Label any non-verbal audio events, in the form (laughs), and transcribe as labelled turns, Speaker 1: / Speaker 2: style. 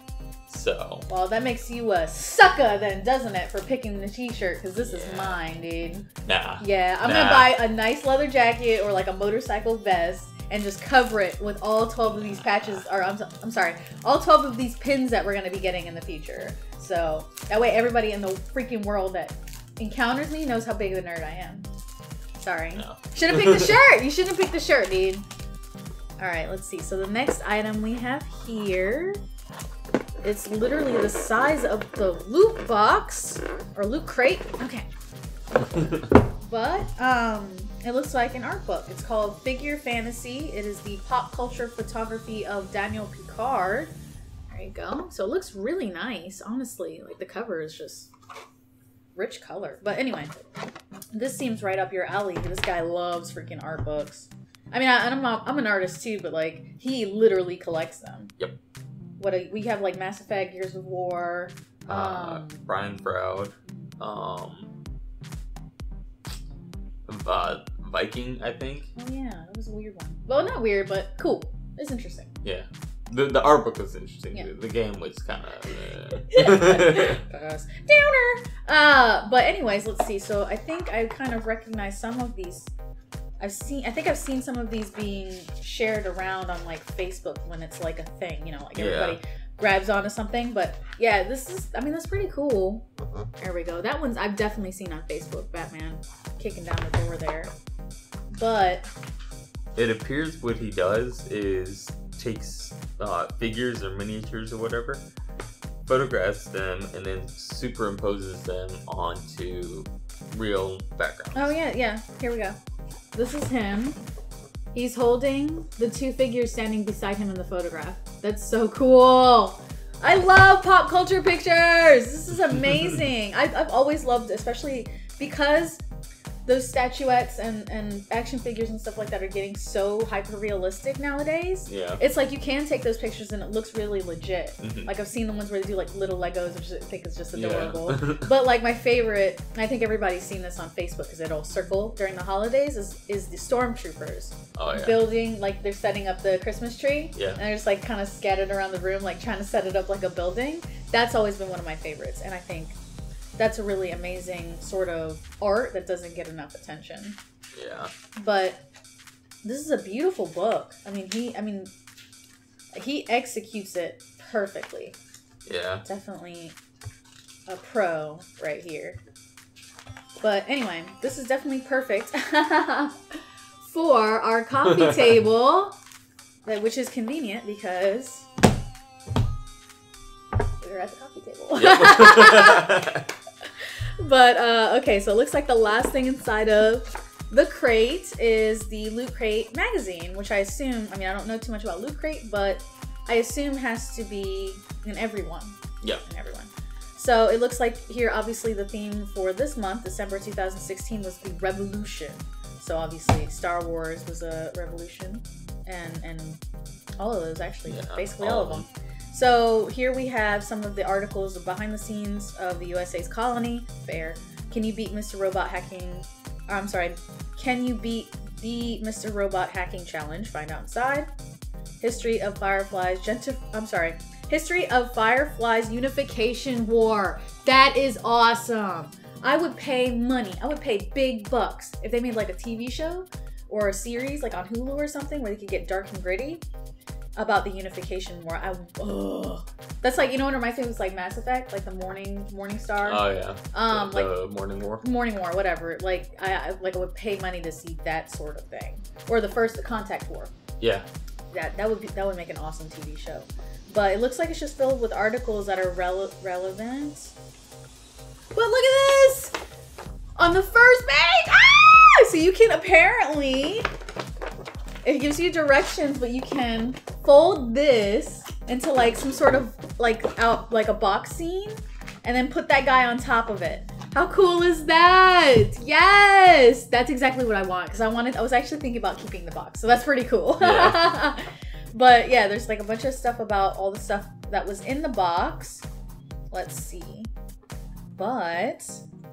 Speaker 1: So
Speaker 2: Well, that makes you a sucker then, doesn't it, for picking the t-shirt? Because this is mine, dude.
Speaker 1: nah.
Speaker 2: Yeah, I'm
Speaker 1: Nah.
Speaker 2: gonna buy a nice leather jacket or like a motorcycle vest and just cover it with all 12 of these patches, or I'm, I'm sorry, all 12 of these pins that we're gonna be getting in the future. So that way everybody in the freaking world that encounters me knows how big of a nerd I am. Sorry.
Speaker 1: No.
Speaker 2: Should have picked the (laughs) shirt. You shouldn't have picked the shirt, dude. All right, let's see. So the next item we have here, it's literally the size of the loot box or loot crate. Okay. (laughs) But um, it looks like an art book. It's called Figure Fantasy. It is the pop culture photography of Daniel Picard. There you go. So it looks really nice, honestly. Like the cover is just rich color. But anyway, this seems right up your alley. This guy loves freaking art books. I mean, I, I'm not, I'm an artist too, but like he literally collects them.
Speaker 1: Yep.
Speaker 2: What a, we have like Mass Effect, Gears of War.
Speaker 1: uh,
Speaker 2: Um,
Speaker 1: Brian Froud, um, Va- Viking, I think.
Speaker 2: Oh yeah, that was a weird one. Well, not weird, but cool. It's interesting.
Speaker 1: Yeah, the the art book was interesting.
Speaker 2: Yeah.
Speaker 1: The, the game was kind of. (laughs) (laughs)
Speaker 2: Pass. Downer. Uh, but anyways, let's see. So I think I kind of recognize some of these. I've seen. I think I've seen some of these being shared around on like Facebook when it's like a thing. You know, like
Speaker 1: Yeah.
Speaker 2: everybody grabs onto something. But yeah, this is. I mean, that's pretty cool.
Speaker 1: Uh-huh.
Speaker 2: There we go. That one's I've definitely seen on Facebook. Batman kicking down the door there. But
Speaker 1: it appears what he does is takes uh, figures or miniatures or whatever, photographs them, and then superimposes them onto real backgrounds.
Speaker 2: Oh yeah, yeah. Here we go. This is him. He's holding the two figures standing beside him in the photograph. That's so cool. I love pop culture pictures. This is (laughs) amazing. I've, I've always loved, especially because those statuettes and, and action figures and stuff like that are getting so hyper realistic nowadays.
Speaker 1: Yeah.
Speaker 2: It's like you can take those pictures and it looks really legit.
Speaker 1: Mhm.
Speaker 2: Like I've seen the ones where they do like little Legos, which I think is just adorable. Yeah. (laughs) But like my favorite, I think everybody's seen this on Facebook because it'll circle during the holidays. Is is the stormtroopers
Speaker 1: oh yeah.
Speaker 2: building like they're setting up the Christmas tree
Speaker 1: Yeah.
Speaker 2: and they're just like kind of scattered around the room, like trying to set it up like a building. That's always been one of my favorites, and I think that's a really amazing sort of art that doesn't get enough attention.
Speaker 1: Yeah.
Speaker 2: But this is a beautiful book. I mean, he, I mean, he executes it perfectly
Speaker 1: Yeah.
Speaker 2: definitely a pro right here. But anyway, this is definitely perfect (laughs) for our coffee (laughs) table, which is convenient because we're at the coffee table.
Speaker 1: Yep. (laughs)
Speaker 2: but uh, okay, so it looks like the last thing inside of the crate is the Loot Crate magazine, which I assume, I mean, I don't know too much about Loot Crate, but I assume has to be in everyone.
Speaker 1: Yeah.
Speaker 2: In everyone. So it looks like here, obviously, the theme for this month, December 2016, was the revolution. So obviously, Star Wars was a revolution, and and all of those actually,
Speaker 1: Yeah,
Speaker 2: basically
Speaker 1: all
Speaker 2: all,
Speaker 1: of
Speaker 2: of them. So here we have some of the articles behind the scenes of the USA's colony. Fair. Can you beat Mr. Robot hacking? I'm sorry. Can you beat the Mr. Robot hacking challenge? Find out inside. History of Fireflies. I'm sorry. History of Fireflies Unification War. That is awesome. I would pay money. I would pay big bucks if they made like a TV show or a series like on Hulu or something where they could get dark and gritty about the unification war. I ugh. that's like you know what reminds me was like Mass Effect, like the Morning Morning Star,
Speaker 1: oh yeah.
Speaker 2: um,
Speaker 1: the,
Speaker 2: like
Speaker 1: the morning war.
Speaker 2: Morning War, whatever. Like I, I like I would pay money to see that sort of thing, or the first Contact War.
Speaker 1: Yeah.
Speaker 2: That that would be that would make an awesome TV show. But it looks like it's just filled with articles that are rele- relevant. But look at this on the first page. Ah! So you can apparently it gives you directions, but you can fold this into like some sort of like out like a box scene, and then put that guy on top of it. How cool is that? Yes, that's exactly what I want because I wanted. I was actually thinking about keeping the box, so that's pretty cool.
Speaker 1: Yeah. (laughs)
Speaker 2: but yeah, there's like a bunch of stuff about all the stuff that was in the box. Let's see. But